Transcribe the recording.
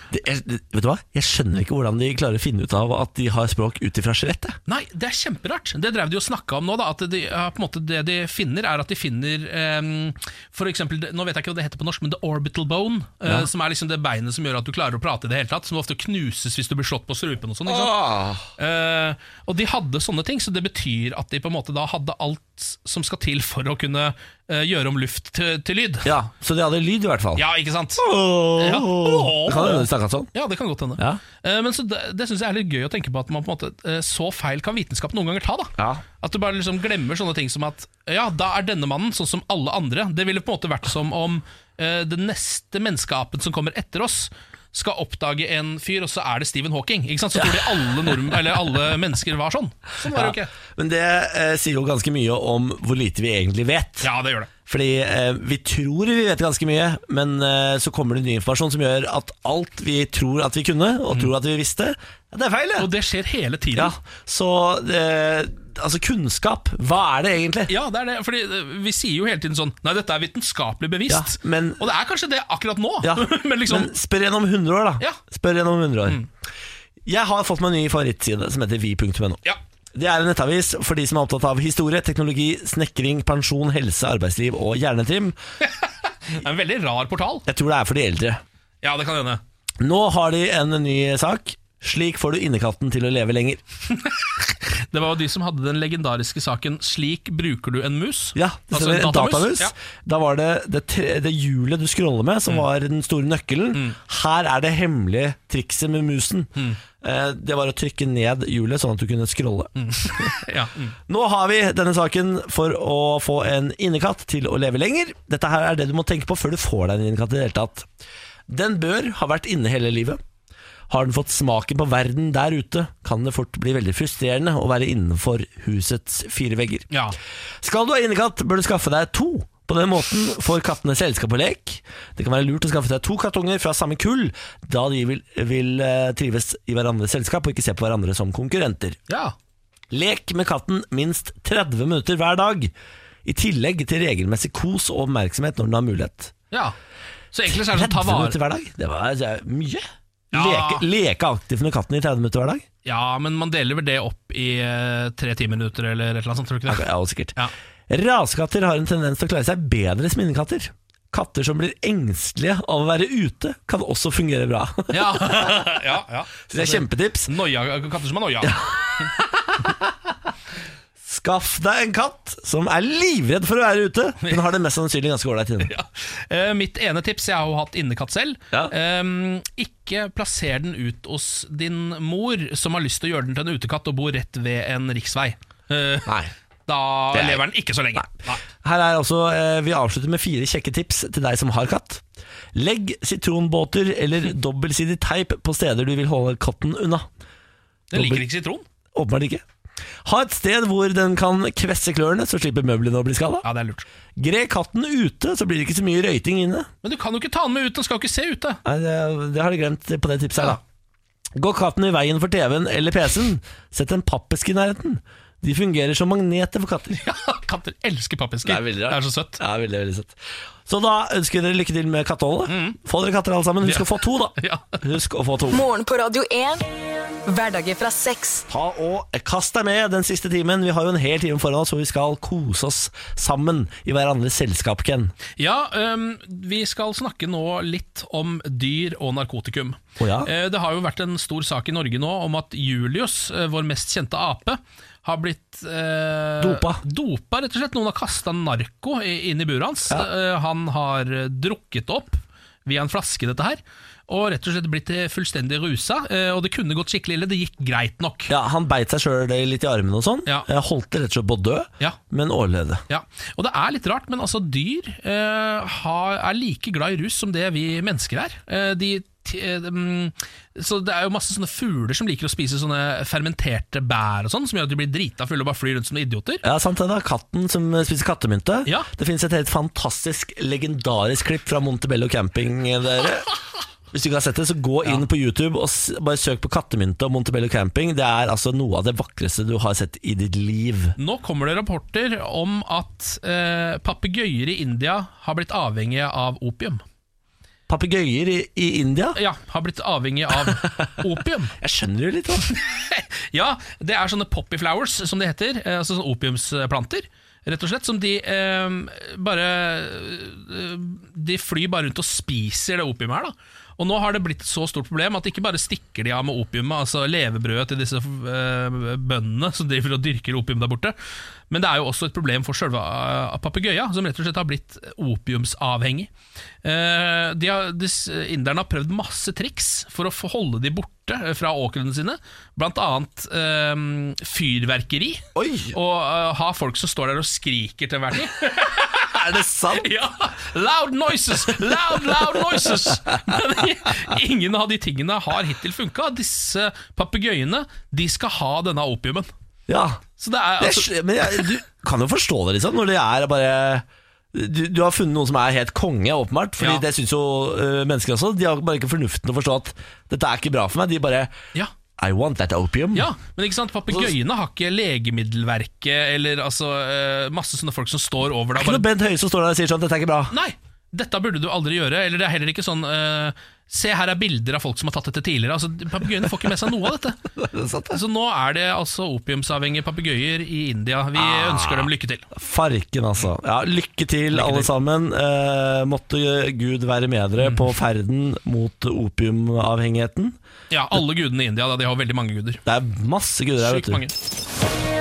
Det er, vet du hva? Jeg skjønner ikke hvordan de klarer å finne ut av at de har språk ut ifra skjelettet. Nei, det er kjemperart. Det drev de jo snakka om nå. da At de, ja, på en måte Det de finner, er at de finner em, For eksempel, det- Nå vet jeg ikke hva det heter på norsk, men the orbital bone. eh, som er liksom det beinet som gjør at du klarer å prate i det hele tatt. Som ofte knuses hvis du blir slått på strupen og sånn. ikke sant? Eh, og de hadde sånne ting, så det betyr at de på en måte da hadde alt som skal til for å kunne eh, gjøre om luft til, til lyd. Ja, Så de hadde lyd, i hvert fall. Ja, ikke sant? Åh. Ja. Det kan hende de snakka sånn. Ja, det kan godt hende. Ja. Eh, men så det, det syns jeg er litt gøy å tenke på, at man på en måte eh, så feil kan vitenskap noen ganger ta. da Ja. At du bare liksom glemmer sånne ting som at ja, da er denne mannen sånn som alle andre. Det ville på en måte vært som om eh, den neste menneskeapen som kommer etter oss, skal oppdage en fyr, og så er det Stephen Hawking. Ikke sant? Så tror de alle, nordmenn- eller alle mennesker var sånn. Sånn var det jo ikke. Men det eh, sier jo ganske mye om hvor lite vi egentlig vet. Ja, det gjør det. Fordi eh, vi tror vi vet ganske mye, men eh, så kommer det ny informasjon som gjør at alt vi tror at vi kunne, og tror at vi visste, ja, det er feil. Og Det. det skjer hele tiden. Ja, så eh, altså kunnskap, hva er det egentlig? Ja, det er det. Fordi eh, vi sier jo hele tiden sånn Nei, dette er vitenskapelig bevist. Ja, men- og det er kanskje det akkurat nå. Ja, men liksom Men spør igjen om 100 år, da. Ja. Mm. Spør igjen om 100 år. Jeg har fått meg en ny favorittside som heter vi.no. Ja. Det er en nettavis for de som er opptatt av historie, teknologi, snekring, pensjon, helse, arbeidsliv og hjernetrim. Det er en veldig rar portal. Jeg tror det er for de eldre. Ja, det kan hende. Nå har de en ny sak. Slik får du innekatten til å leve lenger. Det var jo de som hadde den legendariske saken 'Slik bruker du en mus'. Ja, det Altså, stemmer. en datamus. datamus, ja. Da var det det, tre, det hjulet du scroller med, som var den store nøkkelen. Her er det hemmelige trikset med musen. Eh, Det var å trykke ned hjulet, sånn at du kunne scrolle. Ja, mm. Nå har vi denne saken for å få en innekatt til å leve lenger. Dette her er det du må tenke på før du får deg en innekatt i det hele tatt. Den bør ha vært inne hele livet. Har den fått smaken på verden der ute, kan det fort bli veldig frustrerende å være innenfor husets fire vegger. ja. Skal du ha innekatt, bør du skaffe deg to. På den måten får kattene selskap og lek. Det kan være lurt å skaffe seg to kattunger fra samme kull, da de vil, vil eh, trives i hverandres selskap og ikke se på hverandre som konkurrenter. ja. Lek med katten minst 30 minutter hver dag, i tillegg til regelmessig kos og oppmerksomhet når den har mulighet. ja. Så egentlig så 30 er det sånn ta minutter vare hver dag, det var det er mye. Ja. Leke, leke aktivt med katten i 30 minutter hver dag? Ja, men man deler vel det opp i eh, tre timinutter eller et eller annet sånt, tror du ikke det? Ja, og sikkert. Ja. Rasekatter har en tendens til å klare seg bedre som innekatter. Katter som blir engstelige av å være ute, kan også fungere bra. Ja, ja, ja. Så det er kjempetips. Noia, katter som er noia. Skaff deg en katt som er livredd for å være ute, men har det mest sannsynlig ganske ålreit inne. Ja. Eh, mitt ene tips, jeg har jo hatt innekatt selv Ja. Ehm, Ikke plasser den ut hos din mor Som har lyst til å gjøre den til en utekatt Og bor rett ved en riksvei Eh, Nei. Da Det er- lever den ikke så lenge Nei. Her er altså, eh, Vi avslutter med fire kjekke tips til deg som har katt. Legg sitronbåter eller dobbeltsidig teip på steder du vil holde katten unna. Den liker ikke sitron Åpenbart ikke. Ha et sted hvor den kan kvesse klørne, så slipper møblene å bli skada. Ja, det er lurt Gre katten ute, så blir det ikke så mye røyting inne. Men du kan jo ikke ta den med ut, den skal jo ikke se ute Nei, det, det har de glemt på det tipset her, da. Gå katten i veien for TV-en eller PC-en. Sett en pappesk i nærheten. De fungerer som magneter for katter. ja, Katter elsker pappesker Det er veldig rart. så søtt Ja, veldig, veldig søtt. Så da ønsker vi dere lykke til med katteholdet. Få dere katter alle sammen. Husk å få to, da. Mm. Ja. Husk å få to. Morgen på Radio 1. Hverdager fra seks. Ta og Kast deg med den siste timen. Vi har jo en hel time foran oss, og vi skal kose oss sammen i hverandres selskap, Ken. Ja, øhm, vi skal snakke nå litt om dyr og narkotikum. Å ja? Eh, Det har jo vært en stor sak i Norge nå om at Julius, eh, vår mest kjente ape, har blitt eh, Dopa. dopa, rett og slett. Noen har kasta narko i- inn i buret hans. Eh, Han har eh, drukket opp. via en flaske, dette her. Og rett og slett blitt eh, fullstendig rusa. eh, Og det kunne gått skikkelig ille, det gikk greit nok. Ja, Han beit seg sjøl litt i armen og sånn. Ja. Eh, Holdt det rett og slett på å dø, Ja. men overlevde. Ja, og det er litt rart, men altså dyr eh, har, er like glad i rus som det vi mennesker er. Eh, de, t- eh, mm, så det er jo masse sånne fugler som liker å spise sånne fermenterte bær og sånn, som gjør at de blir drita fulle og bare flyr rundt som idioter. Ja, sant det da, Katten som spiser kattemynte. Ja. Det finnes et helt fantastisk, legendarisk klipp fra Montebello camping. eh, Dere. Hvis du ikke har sett det, så gå inn på YouTube og s- bare søk på kattemynte og Montebello camping. Det er altså noe av det vakreste du har sett i ditt liv. Nå kommer det rapporter om at eh, papegøyer i India har blitt avhengige av opium. Papegøyer i, i India? Ja, har blitt avhengige av opium. Jeg skjønner jo litt, da. Ja, det er sånne poppy flowers, som det heter. eh, Altså sånne opiumsplanter, rett og slett. Som de eh, bare eh, De flyr bare rundt og spiser det opiumet her, da. Og nå har det blitt et så stort problem at ikke bare stikker de av med opiumet, altså levebrødet til disse eh, bøndene som driver og dyrker opium der borte, men det er jo også et problem for sjølve eh, papegøyen, som rett og slett har blitt opiumsavhengig. Eh, de har, disse inderne har prøvd masse triks for å få holde de borte eh, fra åkrene sine, blant annet eh, fyrverkeri, Oi, og eh, ha folk som står der og skriker til hver tid. er det sant? Ja, loud noises, loud, loud noises Men ingen av de tingene har hittil funket Disse papegøyene, de skal ha denne opiumen Ja. Så det er Jeg, altså skj- men jeg, du kan jo forstå det, liksom, når det er bare du, du har funnet noen som er helt konge, åpenbart. Fordi Ja. det syns jo ø, mennesker også. De har bare ikke fornuften til å forstå at dette er ikke bra for meg. De bare ja. I want that opium. Ja, men ikke sant, papegøyene har ikke legemiddelverket Eller altså eh, masse sånne folk som står over deg Ikke og noe bare, Bent Høie som står der og sier sånn, dette er ikke bra. Nei, dette burde du aldri gjøre Eller det er heller ikke sånn eh, Se her er bilder av folk som har tatt dette tidligere altså, Papegøyene får ikke med seg noe av dette Det er sant, det. Så nå er det altså opiumsavhengige papegøyer i India Vi Ah. ønsker dem lykke til Farken, altså. Ja, lykke til, alle sammen. Eh, måtte Gud være med Mm. dere på ferden mot opiumavhengigheten. Ja, alle gudene i India, da, de har veldig mange guder. Det er masse guder her, vet Sykt du. mange.